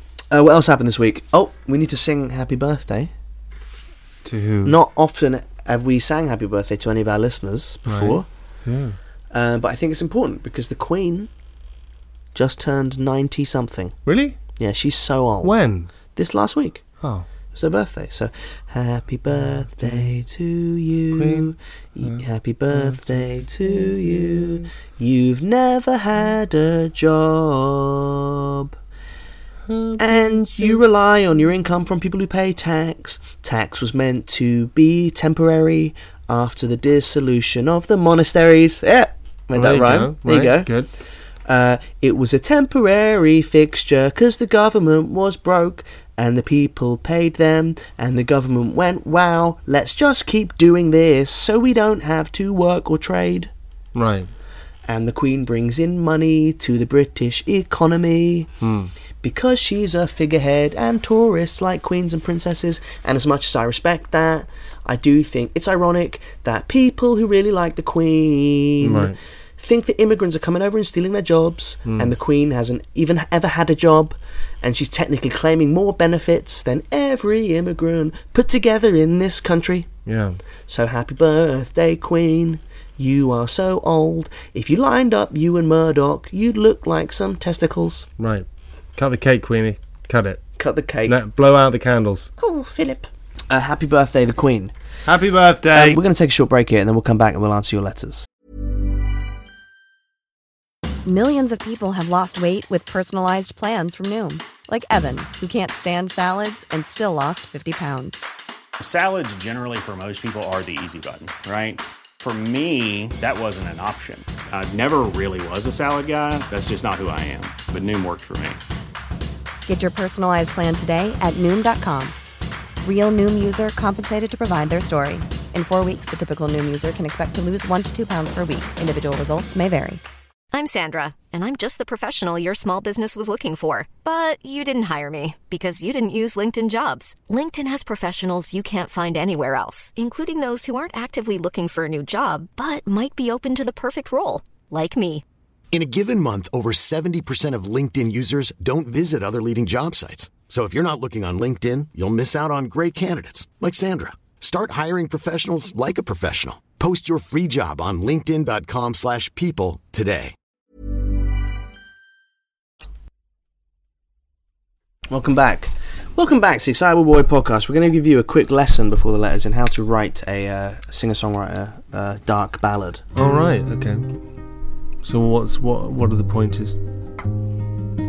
uh, what else happened this week? Oh, we need to sing Happy Birthday. To who? Not often have we sang Happy Birthday to any of our listeners before, Yeah. uh, but I think it's important because the Queen just turned 90 something. Really? Yeah, she's so old. When? This last week. Oh. It was her birthday. So, happy birthday to you. Y- Mm. Happy birthday to you. You've never had a job. And you rely on your income from people who pay tax. Tax was meant to be temporary after the dissolution of the monasteries. Yeah, made Well, that there rhyme. You go. There you go. Right, Good. Uh, it was a temporary fixture 'cause the government was broke and the people paid them, and the government went, wow, let's just keep doing this so we don't have to work or trade. Right. And the Queen brings in money to the British economy because she's a figurehead and tourists like queens and princesses. And as much as I respect that, I do think it's ironic that people who really like the Queen Right. think that immigrants are coming over and stealing their jobs, and the Queen hasn't even ever had a job, and she's technically claiming more benefits than every immigrant put together in this country. Yeah. So happy birthday, Queen. You are so old. If you lined up you and Murdoch, you'd look like some testicles. Right. Cut the cake, Queenie. Cut it. Cut the cake. No, blow out the candles. Oh, Philip. Uh, happy birthday, the Queen. Happy Um, birthday. we're going to take a short break here and then we'll come back and we'll answer your letters. Millions of people have lost weight with personalized plans from Noom, like Evan, who can't stand salads and still lost 50 pounds. Salads, generally, for most people, are the easy button, right? For me, that wasn't an option. I never really was a salad guy. That's just not who I am. But Noom worked for me. Get your personalized plan today at Noom.com. Real Noom user compensated to provide their story. In four weeks, the typical Noom user can expect to lose one to two pounds per week. Individual results may vary. I'm Sandra, and I'm just the professional your small business was looking for. But you didn't hire me because you didn't use LinkedIn jobs. LinkedIn has professionals you can't find anywhere else, including those who aren't actively looking for a new job but might be open to the perfect role, like me. In a given month, over 70% of LinkedIn users don't visit other leading job sites. So if you're not looking on LinkedIn, you'll miss out on great candidates like Sandra. Start hiring professionals like a professional. Post your free job on linkedin.com/people slash people today. Welcome back. Welcome back to the Excitable Boy podcast. We're going to give you a quick lesson before the letters in how to write a uh, singer songwriter uh, dark ballad. All right. Okay. So what's what? What are the pointers?